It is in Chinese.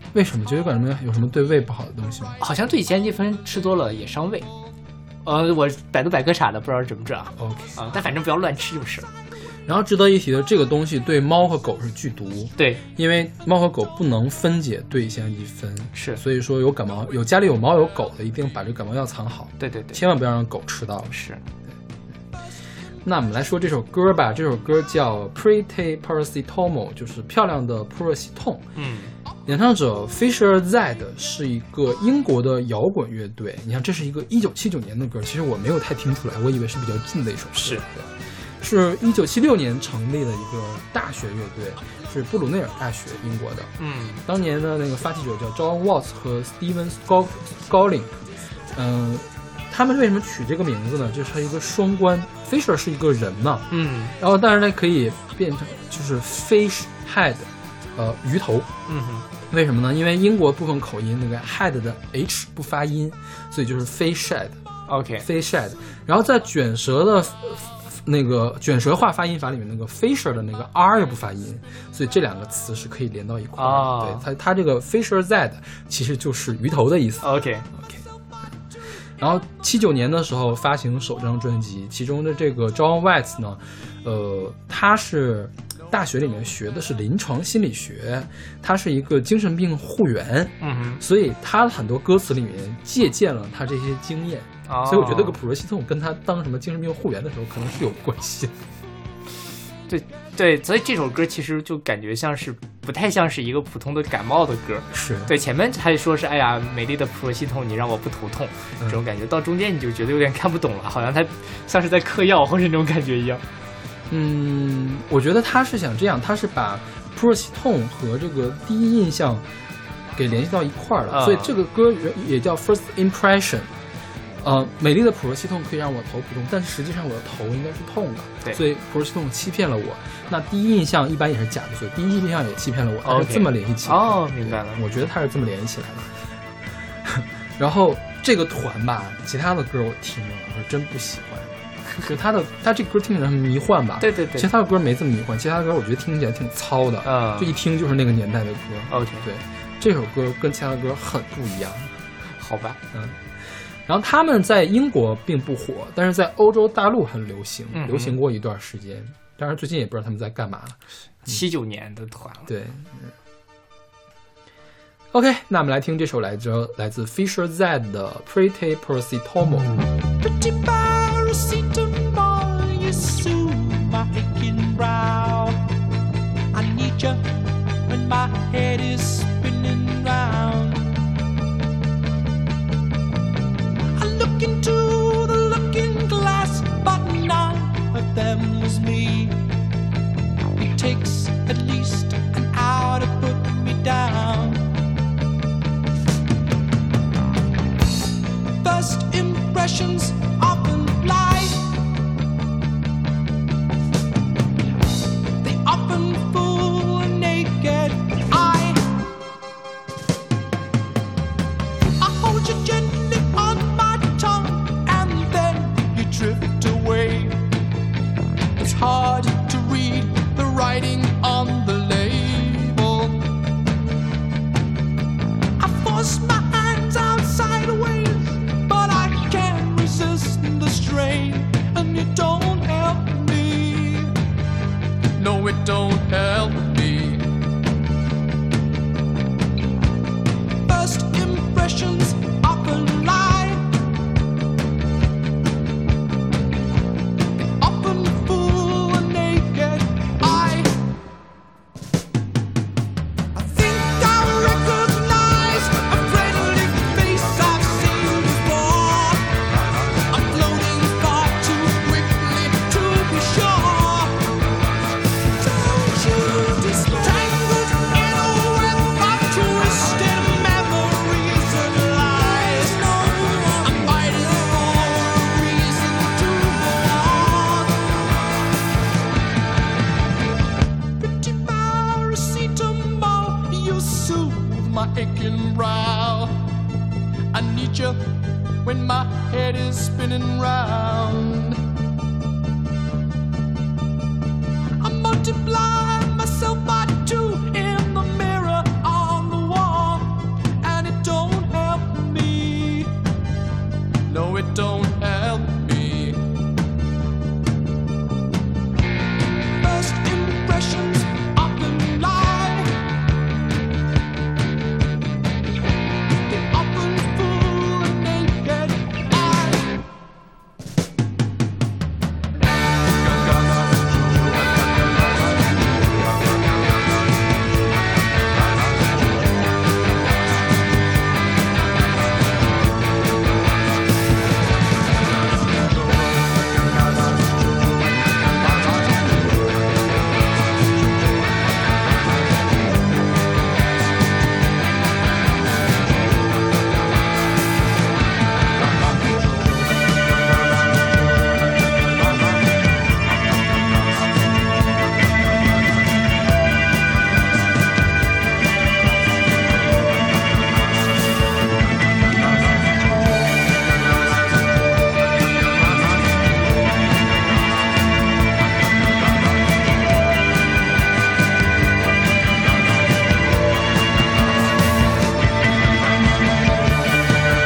为什么？就有感觉有什么对胃不好的东西吗好像对乙酰氨基酚吃多了也伤胃。呃，我百度百科查的，不知道准不准啊。 ？OK。啊，但反正不要乱吃就是了。然后值得一提的，这个东西对猫和狗是剧毒，对，因为猫和狗不能分解对乙酰氨基酚，是所以说有感冒有家里有猫有狗的，一定把这感冒药藏好，对对对，千万不要让狗吃到。是。那我们来说这首歌吧，这首歌叫《Pretty Paracetamol》，就是漂亮的普热西痛。嗯，演唱者 Fisher Zed 是一个英国的摇滚乐队。你看，这是一个一九七九年的歌，其实我没有太听出来，我以为是比较近的一首歌。是对，是一九七六年成立的一个大学乐队，是布鲁内尔大学，英国的。嗯，当年的那个发起者叫 John Watts 和 Steven Scoll Scholling，嗯、他们为什么取这个名字呢？就是它一个双关，Fisher 是一个人嘛，嗯，然后但是它可以变成就是 fish head，呃，鱼头。嗯哼，为什么呢？因为英国部分口音那个 head 的 h 不发音，所以就是 fish head。 OK， fish head，然后在卷舌的呃那个卷舌化发音法里面，那个 fisher 的那个 r 又不发音，所以这两个词是可以连到一块儿的。哦对，它它这个 fisher z 其实就是鱼头的意思。 OK，然后七九年的时候发行首张专辑，其中的这个 John Watts 呢，呃，他是大学里面学的是临床心理学，他是一个精神病护员，嗯哼，所以他很多歌词里面借鉴了他这些经验。哦所以我觉得这个普罗西痛跟他当什么精神病护员的时候可能是有关系的。对对，所以这首歌其实就感觉像是不太像是一个普通的感冒的歌。是对，前面还说是哎呀，美丽的普罗系统，你让我不头痛这种感觉，到中间你就觉得有点看不懂了，好像他像是在嗑药或者那种感觉一样。嗯，我觉得他是想这样，他是把 pro 系统和这个第一印象给联系到一块儿了，啊所以这个歌也也叫 first impression。呃，美丽的普罗系统可以让我头不痛，但是实际上我的头应该是痛的，对所以普罗系统欺骗了我。那第一印象一般也是假的，所以第一印象也欺骗了我，它是 OK 这么联系起来的。哦，明白了。我觉得他是这么联系起来的。然后这个团吧，其他的歌我听了，我是真不喜欢。 就他的，他这歌听起来很迷幻吧？对对对其他的歌没这么迷幻，其他的歌我觉得听起来挺糙的，嗯就一听就是那个年代的歌。 OK，对，这首歌跟其他的歌很不一样。嗯好吧，然后他们在英国并不火，但是在欧洲大陆很流行，嗯哼流行过一段时间。当然最近也不知道他们在干嘛了。七九年的团了。对。嗯 OK，那我们来听这首来自来自 Fisher Z 的《Pretty Prositomo》。 pretty paracetamol, you soothe my aching brow. I need you when my head is spinning round. I look into the looking glass, but none of them was me. It takes at least an hour to put me down. first impressions often lie. They often fool a naked eye. I hold you gently on my tongue, and then you drift away. It's hard to read the writing on the label. I force my hands out sideways, but I can't resist the strain. And you don't help me. No, it don't help me. First impressions often lie. They often fool a naked eye. I think I recognize a friendly face I've seen before. I'm floating far too quickly to be sure. Don't you disentangled in a web of twisted memories and lies? I'm fighting for a reason to belong. pretty paracetamol. You soothe my aching brow. I need you when my head is spinning round. I multiply myself by two in the mirror on the wall, and it don't help me. No, it don't help me. First impressions often lie. They often fool a naked eye.